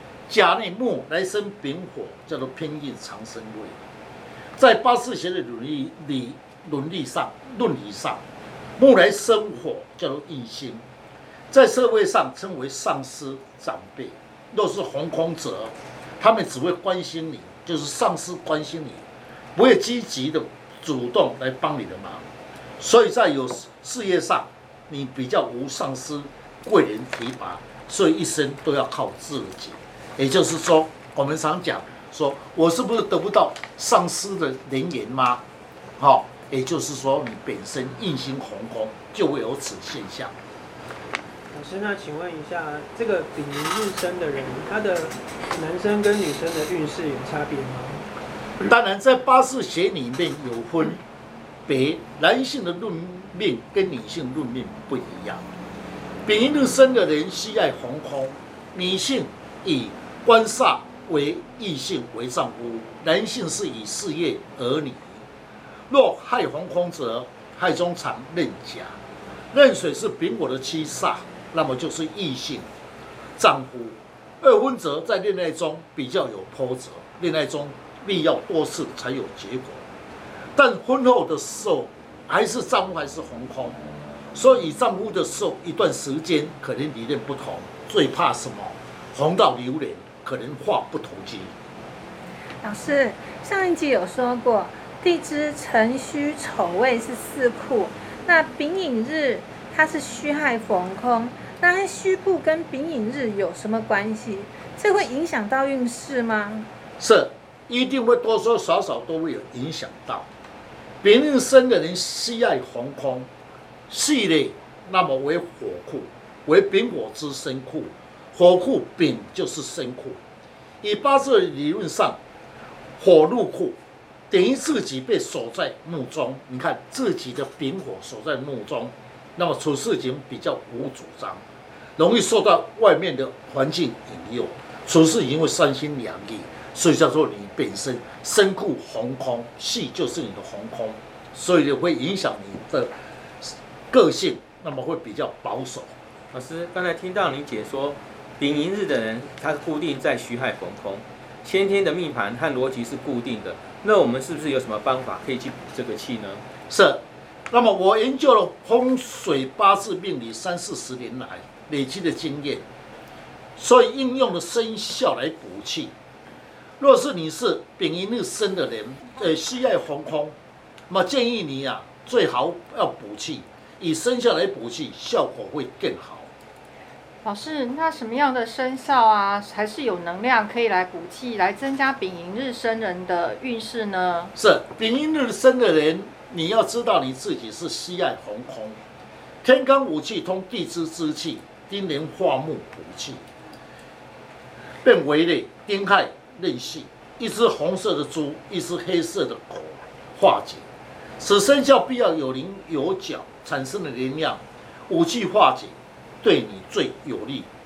甲内木来生丙火，叫做偏印长生位。在八字学的伦理理伦理上、论理上，木来生火，叫做印星。在社会上称为上司长辈。若是红空者，他们只会关心你，就是上司关心你，不会积极的主动来帮你的忙。所以在有事业上，你比较无上司贵人提拔，所以一生都要靠自己。也就是说，我们常讲说，我是不是得不到上司的人言吗？好，也就是说，你本身印星红空，就会有此现象。老师，那请问一下，这个丙寅日生的人，他的男生跟女生的运势有差别吗？当然，在八字学里面有分别，男性的论命跟女性论命不一样。丙寅日生的人喜爱红空，女性以官煞为异性为丈夫，男性是以事业儿女。若亥红空则，亥中藏壬甲，壬水是丙火的七煞，那么就是异性丈夫。二婚则在恋爱中比较有波折，恋爱中必要多次才有结果。但婚后的时候，还是丈夫还是红空，所以丈夫的时候一段时间可能理念不同，最怕什么？红到流脸，可能话不投机。老师，上一集有说过，地支辰戌丑未是四库，那丙寅日它是戌亥逢空，那戌库跟丙寅日有什么关系？这会影响到运势吗？是，一定会多多少少都会有影响到。丙寅生的人西爱逢空，系列那么为火库，为丙火之生库，火库丙就是生库。以八字理论上，火入库，等于自己被锁在墓中。你看自己的丙火锁在墓中，那么处事情比较无主张，容易受到外面的环境引诱，处事情会三心两意。所以叫做你本身身库红空，气就是你的红空，所以就会影响你的个性，那么会比较保守。老师刚才听到你解说，丙寅日的人他固定在戌亥逢空，先天的命盘和逻辑是固定的，那我们是不是有什么方法可以去补这个气呢？是。那么我研究了风水八字命理三四十年来累积的经验，所以应用了生肖来补气。若是你是丙寅日生的人，呃，需要红空，那么建议你啊，最好要补气，以生肖来补气，效果会更好。老师，那什么样的生肖啊，还是有能量可以来补气，来增加丙寅日生人的运势呢？是丙寅日生的人，你要知道你自己是西爱红空，天干五气通地支之气，丁年化木补气，变为类丁亥。任性，一只红色的猪，一只黑色的狗，化解。此生肖必要有棱有角，产生的能量，武器化解，对你最有利。